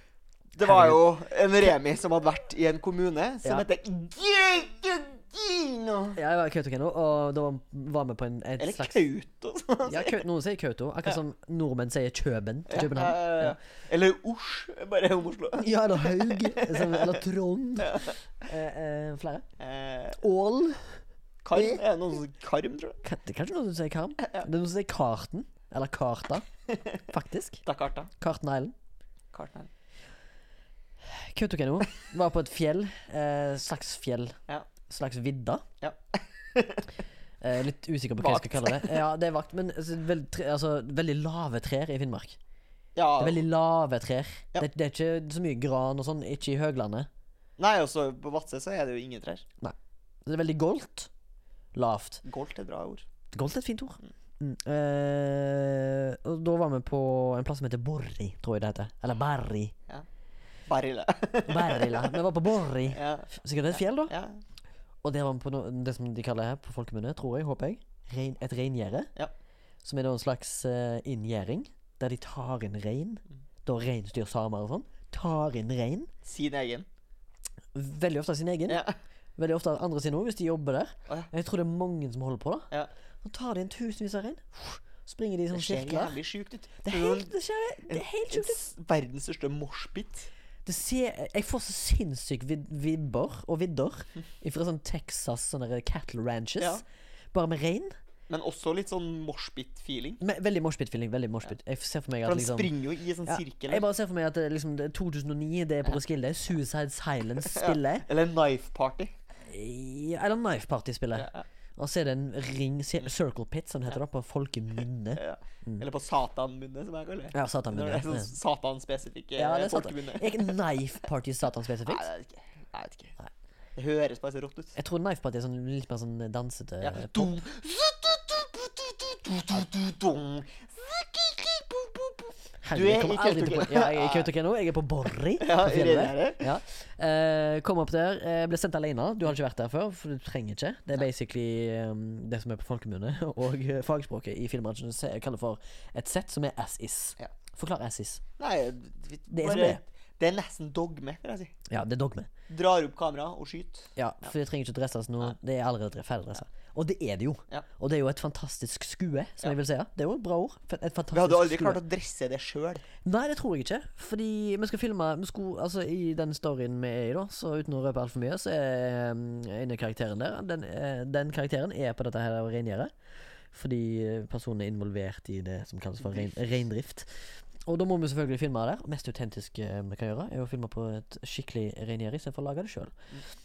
Det var jo en Remi som hadde vært i en kommune som Ja. heter Gautogino. Ja, jeg var i Kautokeino, og da var vi på en, et Eller sånn. slags Kautokeino. ja, Kau- Noen sier Kauto, akkurat som nordmenn sier Kjøben til København. Ja, ja, ja. Eller Osj, bare om Oslo. Ja, eller Haug. som- Eller Trond. Eh, eh, flere. Eh, Ål. karm er det noen som Karm, tror jeg. Ka- Det er kanskje noen som sier Karm. Det er noen som sier Karten. Eller Karta, faktisk. Det er karta. Karten Island. Karten her. Kautokeino var på et fjell. Eh, slags fjell. Ja. Slags vidda. Ja. Eh, litt usikker på hva jeg skal Vagt. kalle det. Ja, det er vakt, men altså, veld, tre, altså, veldig lave trær i Finnmark. Ja, Det er veldig lave trær. Ja. Det, det er ikke så mye gran og sånn, ikke i høglandet. Nei, også på Vadsø så er det jo ingen trær. Så det er veldig goldt. Lavt. Goldt er et bra ord. Goldt er et fint ord. Mm. Eh, og da var vi på en plass som heter Borri, tror jeg det heter. Eller Barri. Barille. Barrila. Vi var på Borri. ja. Sikkert et fjell, da. ja. Og der var vi på no det som de kaller her på folkemunne, tror jeg, håper jeg, rein, et reingjerde. Ja. Som er da en slags uh, inngjerding, der de tar inn rein. Mm. Da reinsdyr, samer og sånn. Tar inn rein. Sin egen. Veldig ofte av sin egen. Ja. Veldig ofte av andre sine òg, hvis de jobber der. Å, ja. Jeg tror det er mange som holder på, da. Ja. Så tar de inn tusenvis av rein. Springer de i Det sånne ser sirkler. jævlig sjukt ut. Det er helt, det skjer, det er helt sjukt. Verdens største moshpit. Det ser, jeg får så sinnssyke vid vibber og vidder fra sånn Texas, sånne der cattle ranches. Ja. Bare med rein. Men også litt sånn moshpit-feeling. Me- Veldig moshpit-feeling. veldig moshpit Jeg ser for meg For at han liksom springer jo i en sånn ja, sirkel. Jeg bare ser for meg at det, liksom, det er 2009, det er på Roskilde. Suicide Silence spillet Eller Knife Party. Ja, Eller Knife Party-spillet. Ja, ja. Og så er det en ring cir- Circle Pit, som det heter da, på folkemunne. Ja. Eller på Satanmunne, som jeg kaller det. Mm. Ja, satanmunne. Når det er sånn Ja, Satan-spesifikke Ja, det er satan. folkemunne. Er ikke Knife Party Satan Nei, spesifikt? jeg vet ikke. Nei, Jeg vet ikke. Det høres bare så rått ut. Eh, Jeg tror Knife Party er sånn, litt mer sånn dansete. Ja. pop. Dum. Dum. Herregud, jeg kommer i aldri til Kautokeino. Ja, jeg er i Kautokeino. Jeg er på Borri. Ja, på fjellet. det er det. Ja. Eh, kom opp der. eh, ble sendt alene. Du hadde ikke vært der før, for du trenger ikke. Det er basically um, det som er på folkemunne, og eh, fagspråket i filmbransjen se- kaller for et sett som er as is. Ja. Forklar as is. Nei, vi- er som bare- det det er nesten dogme, vil jeg si. Ja, det er dogme. Drar opp kameraet og skyter. Ja, for det trenger ikke dresses nå. Det er allerede dre- ferdig dressa. Og det er det jo. Ja. Og det er jo et fantastisk skue, som jeg vil si. Det er jo et bra ord. Et fantastisk Vi hadde aldri skue. klart å dresse det sjøl. Nei, det tror jeg ikke. Fordi vi skal filme vi skulle, altså, I den storyen vi er i, da så uten å røpe altfor mye, så er um, en av karakterene der Den, eh, den karakteren er på dette her reingjerdet. Fordi eh, personen er involvert i det som kalles for rein, reindrift. Og da må vi selvfølgelig Mm. filme der. Mest autentiske eh, vi kan gjøre, er å filme på et skikkelig reingjerde istedenfor å lage det sjøl.